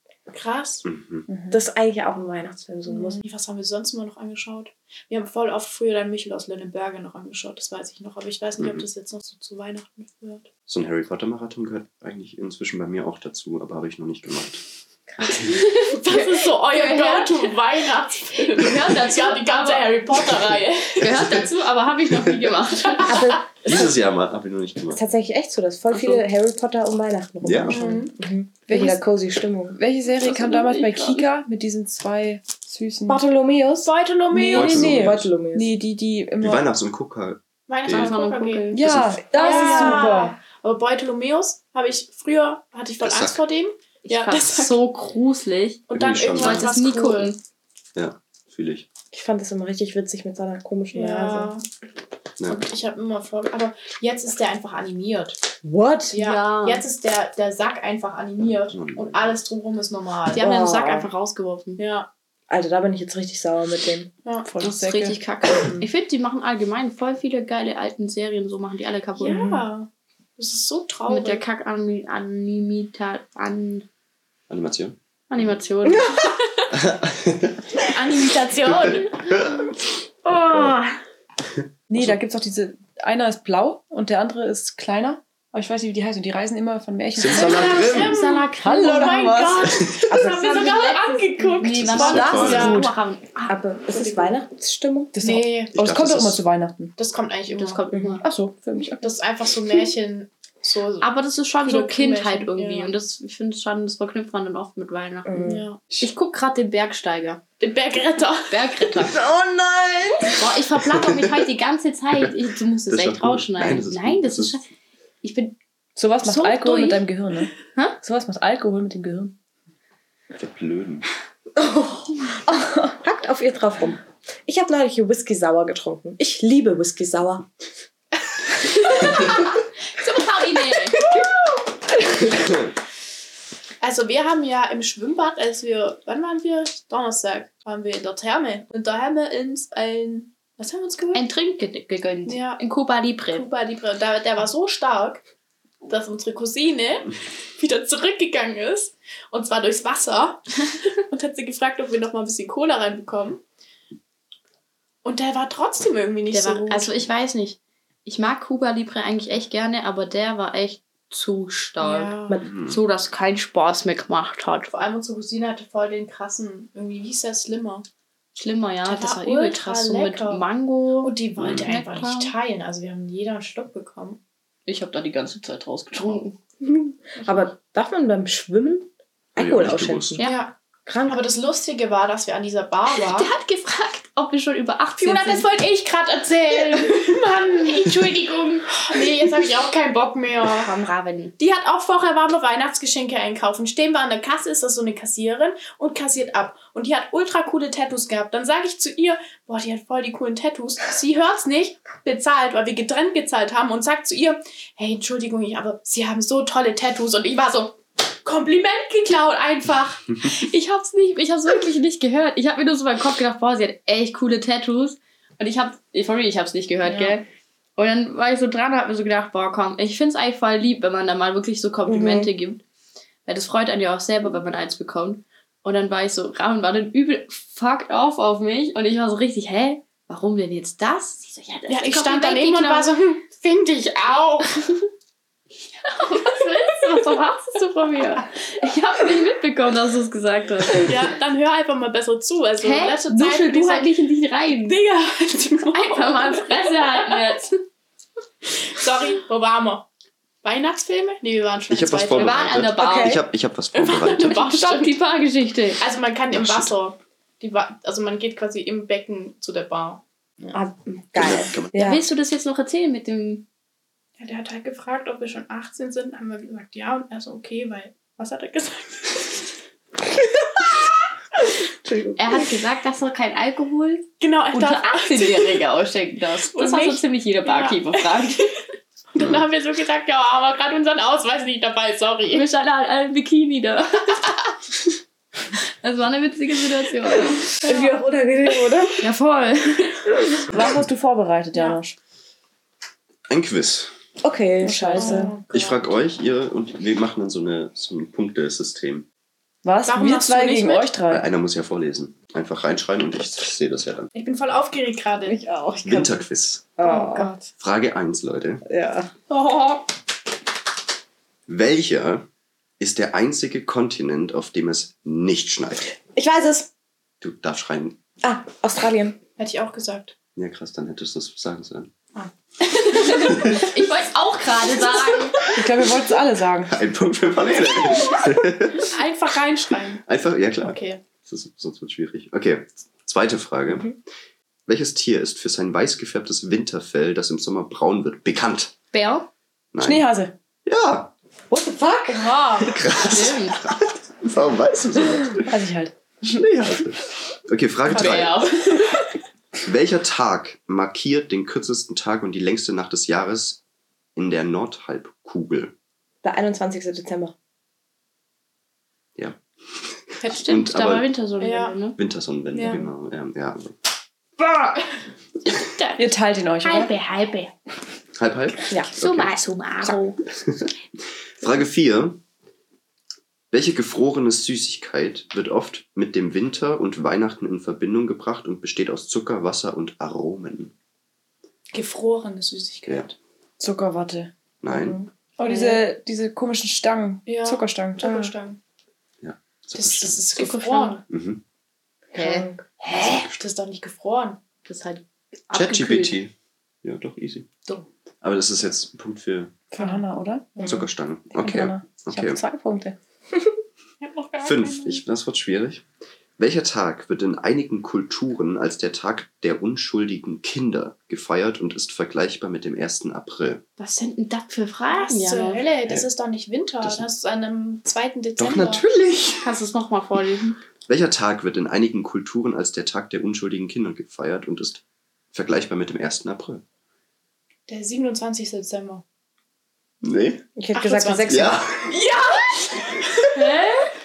Krass. Mhm. Das ist eigentlich auch ein Weihnachtsfilm, Mhm. so ein Muss. Was haben wir sonst immer noch angeschaut? Wir haben voll oft früher dann Michel aus Lönneberger noch angeschaut, das weiß ich noch. Aber ich weiß nicht, ob Mhm. das jetzt noch so zu Weihnachten gehört. So ein Harry Potter Marathon gehört eigentlich inzwischen bei mir auch dazu, aber habe ich noch nicht gemacht. Das ist so euer Ja. Go-To-Weihnachtsfilm. Gehört dazu, Ja, die ganze aber, Harry Potter-Reihe. gehört dazu, aber habe ich noch nie gemacht. Aber Dieses Jahr mal habe ich noch nicht es ist gemacht. tatsächlich echt so, dass voll Ach so. viele Harry Potter um Weihnachten rum Ja. anschauen. Mhm. Wegen Welches- der cozy Stimmung. Welche Serie Das kam überlege damals bei ich gerade. Kika mit diesen zwei süßen. Bartholomäus? Bartholomäus. Nee, nee, nee. Bartholomäus. Nee, die, die Die immer. Weihnachts- und Gucker. Weihnachten Ja. Poker gehen. ja, das Das Ja. ist super. Aber Bartholomäus habe ich früher, hatte ich voll Das sagt- Angst vor dem. Ich Ja, fand das war- es so gruselig. Und dann Irgendwie schon. Ich irgendwann wollte war es es nie cool. gucken. Fühle ich. Ich fand das immer richtig witzig mit seiner komischen Nase. Ja. Ja. Und ich habe immer vor. Aber jetzt ist der einfach animiert. What? Ja. Ja. Jetzt ist der, der Sack einfach animiert Mhm. und alles drumherum ist normal. Die haben den Wow. Sack einfach rausgeworfen. Oh. Ja. Alter, Also da bin ich jetzt richtig sauer mit dem. ja. Voll die Das ist Säcke. richtig kacke. Mhm. Ich finde, die machen allgemein voll viele geile alten Serien, so machen die alle kaputt. Ja. Das ist so traurig. Mit der Kack-Animation. An Animation? Animation. Animation. Oh. Nee, Also- da gibt's auch diese. Einer ist blau und der andere ist kleiner. Aber ich weiß nicht, wie die heißen. Die reisen immer von Märchen. zu Märchen. Simsalabim! Salakrim. Hallo, oh mein was? Gott, Aber, das haben wir sogar angeguckt. Nee, was war war das das? denn? Ja. aber ist es Weihnachtsstimmung? Oh, Das ist doch, Nee, aber es dachte, kommt doch das immer ist- zu Weihnachten. das kommt eigentlich immer. Das kommt immer. Ach so, für mich. Das ist einfach so ein Märchen. So, Aber das ist schon Viele so Kindheit Kindmärchen, irgendwie. ja. Und das, ich finde schon, das verknüpft man dann oft mit Weihnachten. Mhm. ja. Ich guck gerade den Bergsteiger. Den Bergretter. Bergretter. Oh nein! Boah, ich verplapper mich heute die ganze Zeit. Ich, du musst es Das ist echt doch gut. rausschneiden. Nein, das ist gut. Das ist- scha- Ich bin. Sowas macht So Alkohol durch? mit deinem Gehirn, ne? Hä? Sowas macht Alkohol mit dem Gehirn. Verblöden. Hackt auf ihr drauf rum. Ich habe neulich hier Whisky sauer getrunken. Ich liebe Whisky sauer. Zum Parine! Also wir haben ja im Schwimmbad, als wir, wann waren wir? Donnerstag waren wir in der Therme. Und da haben wir uns ein, was haben wir uns geholt? Ein Trink ge- gegönnt. Ja. In Cuba Libre. Cuba Libre. Und da, der war so stark, dass unsere Cousine wieder zurückgegangen ist. Und zwar durchs Wasser. Und hat sie gefragt, ob wir noch mal ein bisschen Cola reinbekommen. Und der war trotzdem irgendwie nicht Der so war, gut. also ich weiß nicht. Ich mag Cuba Libre eigentlich echt gerne, aber der war echt zu stark. ja. Man- Hm. So, dass kein Spaß mehr gemacht hat. Vor allem unsere Cousine hatte voll den krassen, irgendwie, wie hieß der, Slimmer. Schlimmer, ja. Der Das war war übel ultra krass. So mit lecker. Mango. Und Oh, die wollte Mhm. einfach nicht teilen. Also wir haben jeder einen Schluck bekommen. Ich habe da die ganze Zeit rausgetrunken. Aber darf man beim Schwimmen Alkohol ausschenken? Ja. Krank. Aber das Lustige war, dass wir an dieser Bar waren. Der hat gefragt, ob wir schon über 18 Fiona, das sind. wollte ich gerade erzählen. Mann, Entschuldigung. Nee, jetzt habe ich auch keinen Bock mehr. Komm, Raven. Die hat auch vorher warme Weihnachtsgeschenke einkaufen. Stehen wir an der Kasse, ist das so eine Kassiererin und kassiert ab. Und die hat ultra coole Tattoos gehabt. Dann sage ich zu ihr, boah, die hat voll die coolen Tattoos. Sie hört's nicht, bezahlt, weil wir getrennt gezahlt haben und sagt zu ihr, hey, Entschuldigung, ich, aber sie haben so tolle Tattoos. Und ich war so, Kompliment geklaut einfach. Ich hab's nicht, ich hab's wirklich nicht gehört. Ich hab mir nur so beim Kopf gedacht, boah, sie hat echt coole Tattoos. Und ich hab, ich- sorry, ich hab's nicht gehört, Ja. gell? Und dann war ich so dran und hab mir so gedacht, boah, komm, ich find's eigentlich voll lieb, wenn man da mal wirklich so Komplimente Mhm. gibt. Weil das freut einen ja auch selber, wenn man eins bekommt. Und dann war ich so, Rahmen war dann übel fucked off auf mich. Und ich war so richtig, hä? Warum denn jetzt das? Sie so, das Ja, ist ein ich stand Kompliment daneben und war geklaut. so, hm, finde ich auch. Was willst du? Was erwartest du von mir? Ich habe nicht mitbekommen, dass du es gesagt hast. Ja, dann hör einfach mal besser zu. Also Hä? letzte Zeit Nuschel, würde ich du sagen, halt nicht in dich rein. Digga, halt die Maul. Einfach mal Fresse halten jetzt. Sorry, wo waren wir? Weihnachtsfilme? Nee, wir waren schon Ich hab was zwei Wir vorbereitet. waren an der Bar. Okay. Ich habe ich hab was Filme. vorbereitet. War Stopp schon- die Bargeschichte. Also man kann im Ach, shit. Wasser, die Wa also man geht quasi im Becken zu der Bar. Ah, geil. Kann man- Ja. Willst du das jetzt noch erzählen mit dem... Ja, der hat halt gefragt, ob wir schon 18 sind. Haben wir gesagt, ja. Und er so, okay, weil, was hat er gesagt? Entschuldigung. Er hat gesagt, dass er kein Alkohol Genau, er unter darf 18-Jährige ausschenken darf. Und Das hat so nicht- ziemlich jeder Barkeeper gefragt. Und dann haben wir so gesagt, ja, haben wir gerade unseren Ausweis nicht dabei, sorry. Wir standen alle im Bikini da. Das war eine witzige Situation. ne? Irgendwie auch unangenehm, oder? Ja, voll. Was hast du vorbereitet, Ja. Janosch? Ein Quiz. Okay, Oh, scheiße. Oh Ich Gott. frage euch, ihr, und wir machen dann so, eine, so ein Punktesystem. Was? Warum Wir machst du zwei nicht gegen mit? euch Weil drei. einer muss ja vorlesen. Einfach reinschreiben und ich sehe das ja dann. Ich bin voll aufgeregt gerade. Ich auch. Ich kann- Winterquiz. Oh Oh, Gott. Frage 1, Leute. Ja. Oh. Welcher ist der einzige Kontinent, auf dem es nicht schneit? ich weiß es. Du darfst schreien. Ah, Australien. Hätte ich auch gesagt. Ja, krass, dann hättest du es sagen sollen. Ich wollte es auch gerade sagen. Ich glaube, wir wollten es alle sagen. Ein Punkt für Marlene. Einfach reinschreiben. Einfach, ja klar. Okay. Das ist, sonst wird schwierig. Okay, zweite Frage. Welches Tier ist für sein weiß gefärbtes Winterfell, das im Sommer braun wird, bekannt? Bär? Nein. Schneehase. Ja, What the fuck? Wow. Stimmt. Warum weißt du sowas? Weiß ich halt. Schneehase. Okay, Frage 3. Wer? Welcher Tag markiert den kürzesten Tag und die längste Nacht des Jahres in der Nordhalbkugel? Der 21. Dezember. Stimmt, Und da aber- war Wintersonnenwende, Ja. ne? Wintersonnenwende, Ja. genau. Ja, ja. Ihr teilt ihn euch, oder? Halbe, halbe. Halb, halb? Ja. Summa summaro. Frage 4. Welche gefrorene Süßigkeit wird oft mit dem Winter und Weihnachten in Verbindung gebracht und besteht aus Zucker, Wasser und Aromen? Gefrorene Süßigkeit. Zuckerwatte. Nein. Mhm. Oh, diese, diese komischen Stangen. Ja. Zuckerstangen. Zuckerstangen. Das, das Zuckerstangen. ist Zuckerstangen. gefroren. Mhm. Hä? Hä? Das ist doch nicht gefroren. Das ist halt abgekühlt. ChatGPT. Ja, doch, easy. Dumm. Aber das ist jetzt ein Punkt für Ah, Von Hanna, oder? Zuckerstangen. Von Okay. Hanna. Ich okay. habe zwei Punkte. Ich hab noch gar Fünf. Ich, das wird schwierig. Welcher Tag wird in einigen Kulturen als der Tag der unschuldigen Kinder gefeiert und ist vergleichbar mit dem 1. April? Was sind denn das für Fragen, Was zur Jana? Hölle? Das ist doch nicht Winter. Das- Das, ist an einem 2. Dezember. Doch, natürlich! Kannst du es nochmal vorlesen? Welcher Tag wird in einigen Kulturen als der Tag der unschuldigen Kinder gefeiert und ist vergleichbar mit dem 1. April? Der 27. Dezember. Nee. Ich hätte gesagt, der 28. 6. Ja. Hä?